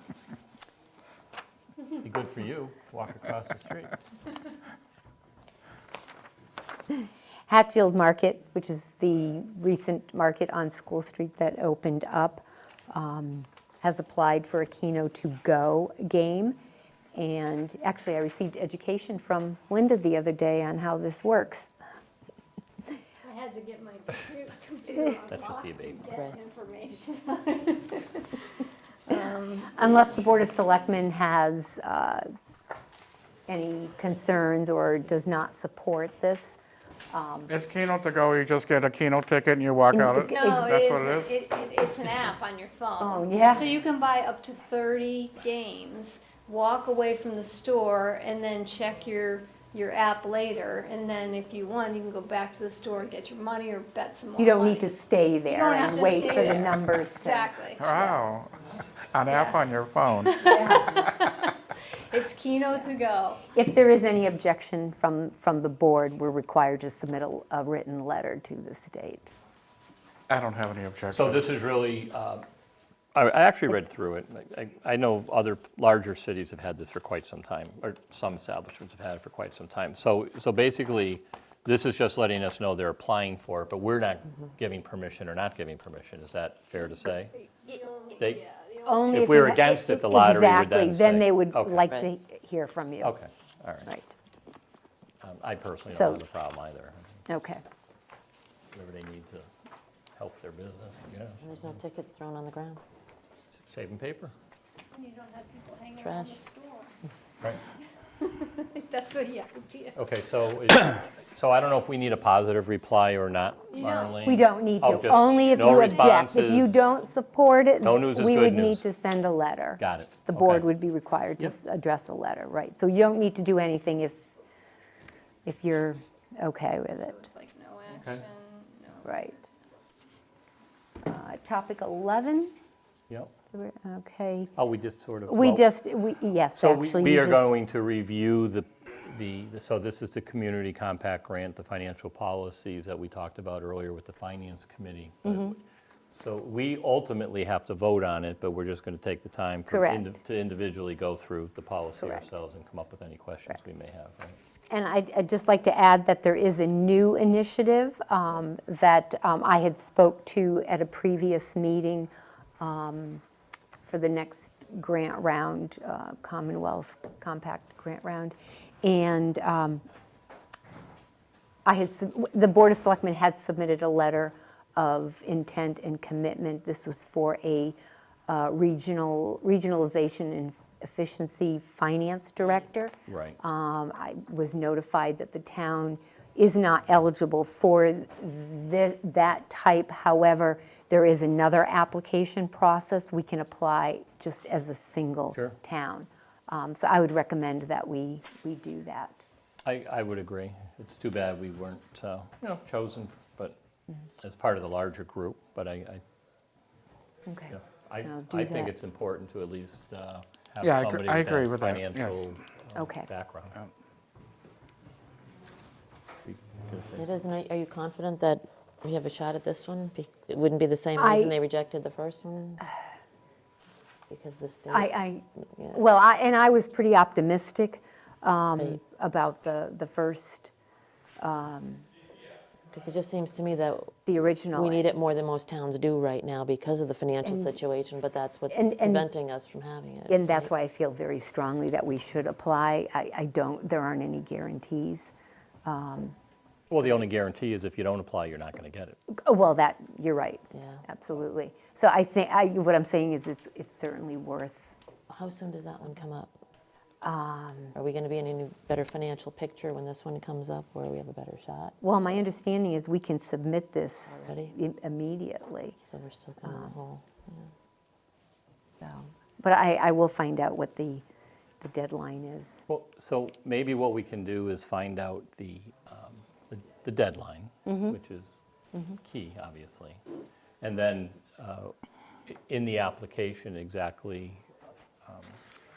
Be good for you, walk across the street. Hatfield Market, which is the recent market on School Street that opened up, um, has applied for a Keno to Go game. And actually, I received education from Linda the other day on how this works. I had to get my compu- computer That's just unlocked the to abatement. get information. Unless the Board of Selectmen has uh, any concerns or does not support this. It's Keno to go, you just get a Keno ticket and you walk And out. you it- get- No, That's what it it is? is, it- it- it's an app on your phone. Oh, yeah. So you can buy up to 30 games, walk away from the store, and then check your, your app later. And then if you won, you can go back to the store and get your money or bet some more You don't money. need to stay there don't have and to wait stay for the there. numbers to. Exactly. Wow, an app Yeah. on your phone. It's Keno to go. If there is any objection from, from the board, we're required to submit a, a written letter to the state. I don't have any objection. So this is really, uh, I I actually read through it. I- I know other larger cities have had this for quite some time, or some establishments have had it for quite some time. So, so basically, this is just letting us know they're applying for it, but we're not giving permission or not giving permission. Is that fair to say? They, Only If if we you were ha- against it, the lottery would Exactly, then then say- they would Okay. like to hear from you. okay, all right. Right, Um, I personally So- don't have a problem either. okay. Whatever they need to help their business, I guess. There's no tickets thrown on the ground. Saving paper. You don't have people hanging around the Trash. store. Right. That's the idea. Okay, so, is- so I don't know if we need a positive reply or not, No. Marlene? We don't need Oh, to, just only if no you object. If you responses. don't support it, No news is we good would need news. to send a letter. Got it. The board Okay. would be required to Yep. s- address a letter, right? So you don't need to do anything if, if you're okay with So it, it's like no action, no. right? Uh, Topic 11, Yep. okay. Oh, we just sort of. We well, just, we, yes, So we- actually. we you are just- going to review the, the, so this is the community compact grant, the financial policies that we talked about earlier with the finance committee. Mm-hmm. So we ultimately have to vote on it, but we're just going to take the time. for indi- Correct. To individually go through the policy Correct. ourselves and come up with any questions we may have. right? And I'd I'd just like to add that there is a new initiative um, that um, I had spoke to at a previous meeting um, for the next grant round, uh, Commonwealth Compact Grant Round. And um, I had, sub- the Board of Selectmen had submitted a letter of intent and commitment. This was for a uh, regional, regionalization and efficiency finance director. Right. Um, I was notified that the town is not eligible for thi- that type. However, there is another application process. We can apply just as a single Sure. town. Um, So I would recommend that we, we do that. I, I would agree. It's too bad we weren't, uh, you know, chosen, but Mm-hmm. as part of the larger group, but I, I, Okay. yeah, I, Now do I think that. it's important to at least uh, have Yeah, I agree- somebody I agree with with that that, yes. financial uh, Okay. background. Yeah. We can say- It isn't, are are you confident that we have a shot at this one? Be- It wouldn't be the same I- reason they rejected the first one? Because the state? I, I, Yeah. well, I, and I was pretty optimistic um, Right. about the, the first, Because it just seems to me that the original. we need it more than most towns do right now because of the financial And- situation, but that's and- what's and- preventing us from having it. And that's why I feel very strongly that we should apply. I, I don't, there aren't any guarantees. Well, the only guarantee is if you don't apply, you're not going to get it. Oh, Well, that, you're right. Yeah. Absolutely. So I think, I, what I'm saying is it's, it's certainly worth, How soon does that one come up? Um, Are we going to be in any better financial picture when this one comes up where we have a better shot? well, my understanding is we can submit this Already? im- immediately. So we're still kind of um, in the hole. So, But I, I will find out what the, the deadline is. Well, so maybe what we can do is find out the, um, the- the deadline, which is key, obviously. And then uh, i- in the application exactly, um,